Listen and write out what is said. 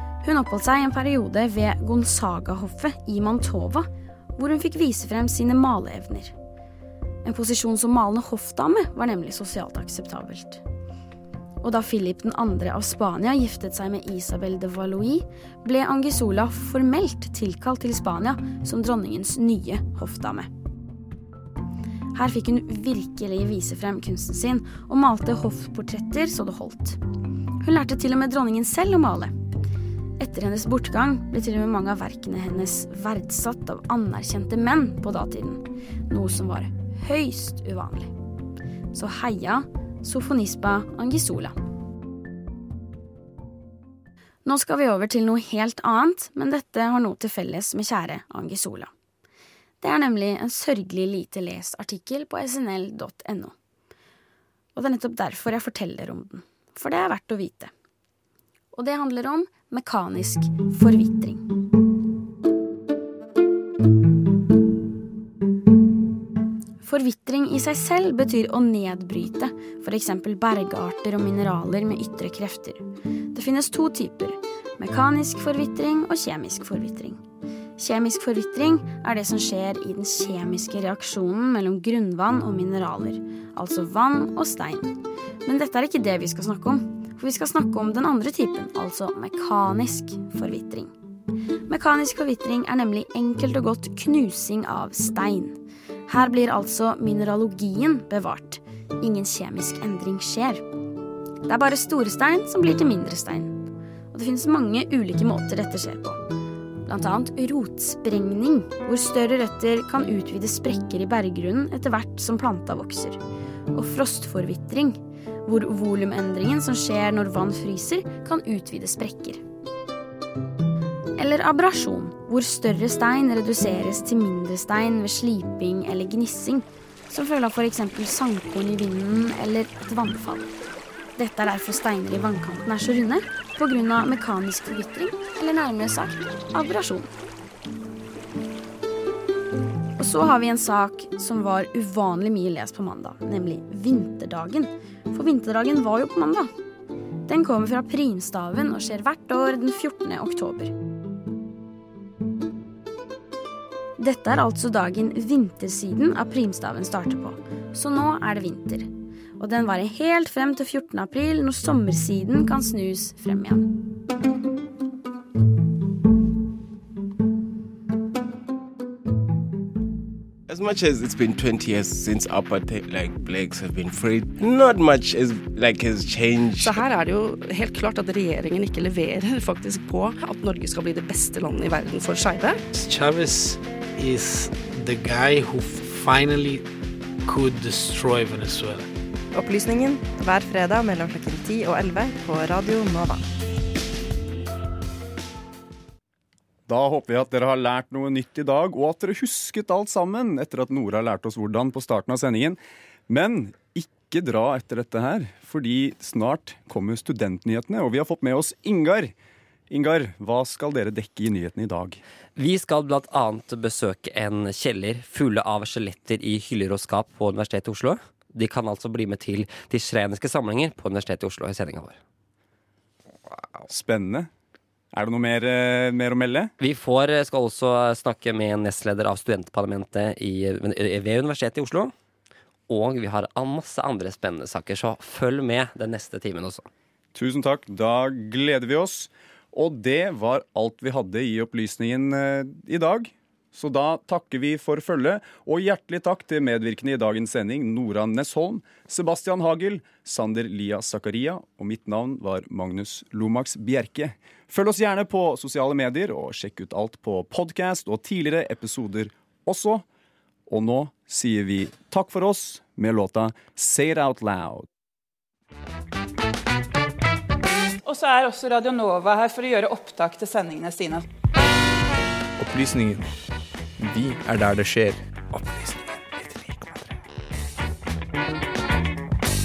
Hun oppholdt seg en periode ved Gonzaga-hoffet i Mantova, hvor hun fikk vise frem sine maleevner. En posisjon som malende hoffdame var nemlig sosialt akseptabelt. Og da Philip 2. av Spania giftet seg med Isabel de Valois, ble Angisola formelt tilkalt til Spania som dronningens nye hoffdame. Her fikk hun virkelig vise frem kunsten sin, og malte hoffportretter så det holdt. Hun lærte til og med dronningen selv å male. Etter hennes bortgang ble til og med mange av verkene hennes verdsatt av anerkjente menn på datiden, noe som var høyst uvanlig. Så heia Sofonispa Angisola. Nå skal vi over til noe helt annet, men dette har noe til felles med kjære Angisola. Det er nemlig en sørgelig lite lest artikkel på snl.no. Og det er nettopp derfor jeg forteller om den, for det er verdt å vite. Og det handler om mekanisk forvitring. Forvitring i seg selv betyr å nedbryte f.eks. bergarter og mineraler med ytre krefter. Det finnes to typer mekanisk forvitring og kjemisk forvitring. Kjemisk forvitring er det som skjer i den kjemiske reaksjonen mellom grunnvann og mineraler, altså vann og stein. Men dette er ikke det vi skal snakke om, for vi skal snakke om den andre typen, altså mekanisk forvitring. Mekanisk forvitring er nemlig enkelt og godt knusing av stein. Her blir altså mineralogien bevart. Ingen kjemisk endring skjer. Det er bare store stein som blir til mindre stein. Og det finnes mange ulike måter dette skjer på. Annet rotsprengning, hvor større røtter kan utvide sprekker i berggrunnen etter hvert som planta vokser. Og frostforvitring, hvor volumendringen som skjer når vann fryser, kan utvide sprekker. Eller abrasjon, hvor større stein reduseres til mindre stein ved sliping eller gnissing, som følge av f.eks. sandkorn i vinden eller et vannfall. Dette er derfor steiner i vannkanten er så runde pga. mekanisk forvitring, eller nærmere sagt abrasjon. Og så har vi en sak som var uvanlig mye lest på mandag, nemlig vinterdagen. For vinterdagen var jo på mandag. Den kommer fra primstaven og skjer hvert år den 14. oktober. Dette er altså dagen vintersiden av primstaven starter på, så nå er det vinter. Og den varer helt frem til 14. april, når sommersiden kan snus frem igjen. As much as it's been 20 years since apartheid, like blacks have been freed, not much is like has changed. Så her er det jo helt klart at regjeringen ikke leverer faktisk på at Norge skal bli det beste landet i verden for skeive. Chavez is the guy who finally could destroy Venezuela. Opplysningen hver fredag mellom klokken 10 og 11 på Radio Nova. Da håper vi at dere har lært noe nytt i dag, og at dere husket alt sammen etter at Nora lærte oss hvordan på starten av sendingen. Men ikke dra etter dette her, fordi snart kommer studentnyhetene, og vi har fått med oss Ingar. Ingar, hva skal dere dekke i nyhetene i dag? Vi skal bl.a. besøke en kjeller fulle av skjeletter i hyller og skap på Universitetet i Oslo. De kan altså bli med til de schreniske samlinger på Universitetet i Oslo i sendinga vår. Spennende. Er det noe mer, eh, mer å melde? Vi får, skal også snakke med nestleder av studentparlamentet i, ved Universitetet i Oslo. Og vi har masse andre spennende saker, så følg med den neste timen også. Tusen takk. Da gleder vi oss. Og det var alt vi hadde i opplysningen eh, i dag. Så da takker vi for følget, og hjertelig takk til medvirkende i dagens sending Nora Nesholm, Sebastian Hagel, Sander Lia Zakaria, og mitt navn var Magnus Lomax Bjerke. Følg oss gjerne på sosiale medier, og sjekk ut alt på podkast og tidligere episoder også. Og nå sier vi takk for oss med låta Say It Out Loud. Og så er også Radio Nova her for å gjøre opptak til sendingene sine. Opplysningen. Vi er der det skjer.